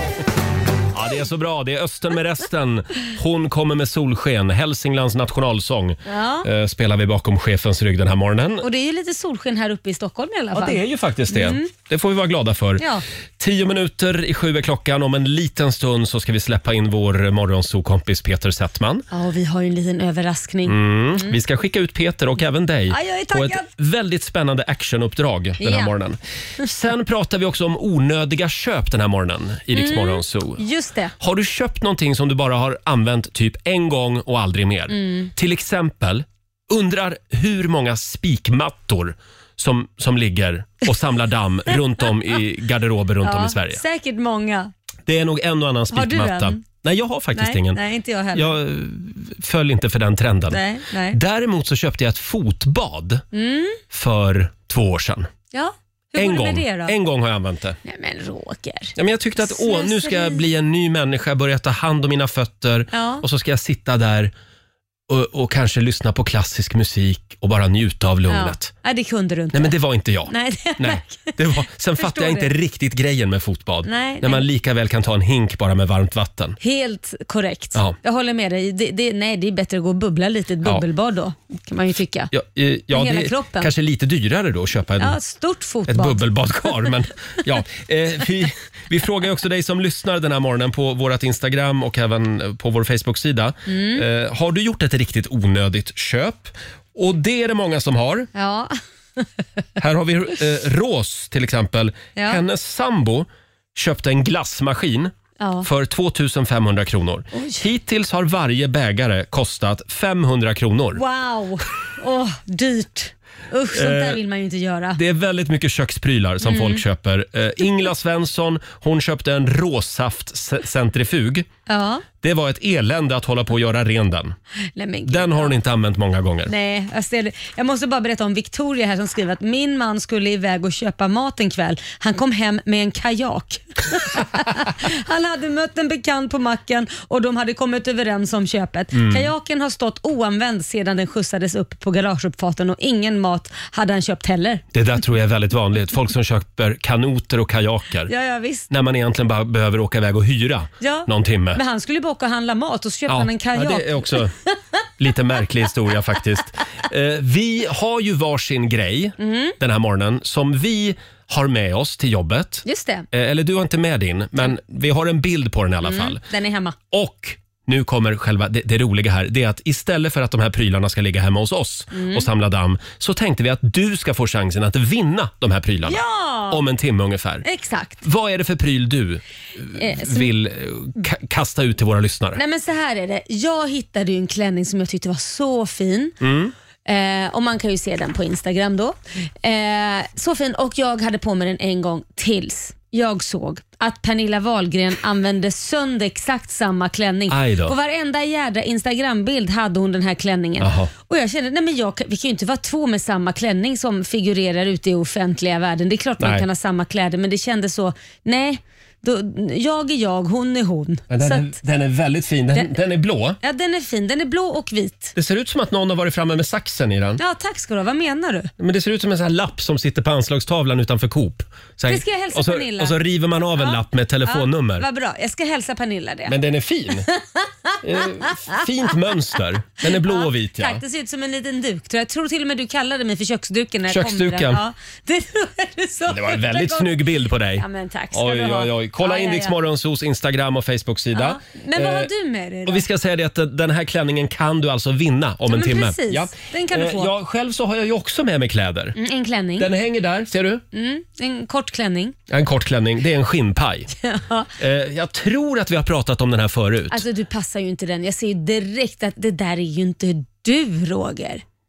det är så bra. Det är Östen med resten. Hon kommer med solsken. Hälsinglands nationalsång Ja. eh, spelar vi bakom chefens rygg den här morgonen. Och det är ju lite solsken här uppe i Stockholm i alla fall. Ja, det är ju faktiskt det. Det får vi vara glada för. Mm. Ja. Tio minuter i sju är klockan. Om en liten stund så ska vi släppa in vår morgonsokompis Peter Settman. Ja, och vi har ju en liten överraskning. Mm. Vi ska skicka ut Peter och även dig Ja, jag är på taggad. ett väldigt spännande actionuppdrag den här Ja. morgonen. Sen pratar vi också om onödiga köp den här morgonen i Rix Mm. Morgon Zoo. Just det. Har du köpt någonting som du bara har använt typ en gång och aldrig mer? Mm. Till exempel, undrar hur många spikmattor som, som ligger och samlar damm runt om i garderober runt om i Sverige. Säkert många. Det är nog en och annan Har du spikmatta. en? Nej, jag har faktiskt Nej, ingen. nej, inte jag heller. Jag eh, föll inte för den trenden. Nej, nej. Däremot så köpte jag ett fotbad för två år sedan. Ja. Hur en, går gång. det med det då? en gång har jag använt det. Nej men Roger. Ja, men jag tyckte att åh, nu ska jag Slöseri. bli en ny människa, börja ta hand om mina fötter Ja. och så ska jag sitta där och, och kanske lyssna på klassisk musik och bara njuta av Ja. lugnet. Nej, det kunde du inte. Nej, men det var inte jag. Nej, det- Nej, det var, sen fattade jag inte det. riktigt grejen med fotbad. Nej, när man lika väl kan ta en hink bara med varmt vatten. Helt korrekt. Ja. Jag håller med dig. Det, det, nej, det är bättre att gå och bubbla lite i ett Ja. bubbelbad då, kan man ju tycka. Ja, eh, ja Med hela det är kroppen. kanske lite dyrare då att köpa en, Ja, stort ett fotbad. bubbelbadkar. Men, ja, eh, vi, vi frågar ju också dig som lyssnar den här morgonen på vårt Instagram och även eh, på vår Facebook-sida. Mm. Eh, har du gjort ett riktigt onödigt köp? Och det är det många som har. Ja. Här har vi eh, Rås till exempel. Ja. Hennes sambo köpte en glassmaskin Ja. för 2500 kronor. Hittills har varje bägare kostat 500 kronor. Wow! Åh, dyrt. Usch, sånt där vill man ju inte göra. Eh, Det är väldigt mycket köksprylar som Mm. folk köper. Eh, Ingla Svensson hon köpte en råsaftcentrifug. Ja. Det var ett elände att hålla på och göra ren den. Nej, men gud. Den har hon inte använt många gånger. Nej, alltså, jag, ser det. jag måste bara berätta om Victoria här som skriver att min man skulle iväg och köpa mat en kväll. Han kom hem med en kajak. Han hade mött en bekant på macken och de hade kommit överens om köpet. Kajaken har stått oanvänd sedan den skjutsades upp på garageuppfarten och ingen mat hade han köpt heller. Det där tror jag är väldigt vanligt. Folk som köper kanoter och kajaker. Ja, ja visst. När man egentligen bara behöver åka iväg och hyra Ja. någon timme. Men han skulle ju bara åka och handla mat och så köpte han en kajak. Ja, det är också lite märklig historia faktiskt. Eh, vi har ju varsin grej Mm. den här morgonen som vi har med oss till jobbet. Just det, Eh, Eller du har inte med din, men vi har en bild på den i alla Mm. fall. den är hemma. Och nu kommer själva det, det roliga här. Det är att istället för att de här prylarna ska ligga hemma hos oss Mm. och samla damm så tänkte vi att du ska få chansen att vinna de här prylarna om en timme ungefär. Exakt. Vad är det för pryl du eh, som- vill eh, ka- kasta ut till våra lyssnare? Nej men så här är det. Jag hittade ju en klänning som jag tyckte var så fin. Mm. Eh, och Man kan ju se den på Instagram då. Eh, så fin och jag hade på mig den en gång tills jag såg att Pernilla Wahlgren använde sönder exakt samma klänning. Aj då. På varenda jädra Instagrambild hade hon den här klänningen. Jaha. Och jag kände, nej men jag, kan- vi kan ju inte vara två med samma klänning som figurerar ute i offentliga världen. Det är klart Nej. man kan ha samma kläder men det kändes så, nej, då, jag är jag, hon är hon. så att, är väldigt fin. Den, är blå. Ja, den är fin. Den är blå och vit. Det ser ut som att någon har varit framme med saxen i den. Ja, tack ska du ha. Vad menar du? Men Det ser ut som en sån här lapp som sitter på anslagstavlan utanför Coop. Så här- Det ska jag hälsa och så, Pernilla. och så river man av en Ja. lapp med ett telefonnummer. Vad bra. Jag ska hälsa Pernilla det. Men den är fin. Eh, Fint mönster. Den är blå och vit. Ja. Tack, det ser ut som en liten duk. tror Jag Jag tror till och med du kallade mig för köksduken när jag Köksduken. kom med den. Ja, det tror jag du sa Det var en första väldigt gången. snygg bild på dig. Ja, men tack ska Oj, du ha. oj, oj. Kolla Ja, in ja, Rix ja. Morgonzos Instagram och Facebook-sida. Ja. Men vad Eh, har du med dig då? Och vi ska säga det att den här klänningen kan du alltså vinna om Ja, en men timme. precis. Den kan du Eh, få. Jag, själv så har jag ju också med mig kläder. Mm, En klänning. Den hänger där, ser du? Mm, en kort klänning. En kort klänning. Det är en skinnpaj. Eh, Jag tror att vi har pratat om den här förut. Alltså du passar ju inte den. Jag ser ju direkt att det där är ju inte du Roger.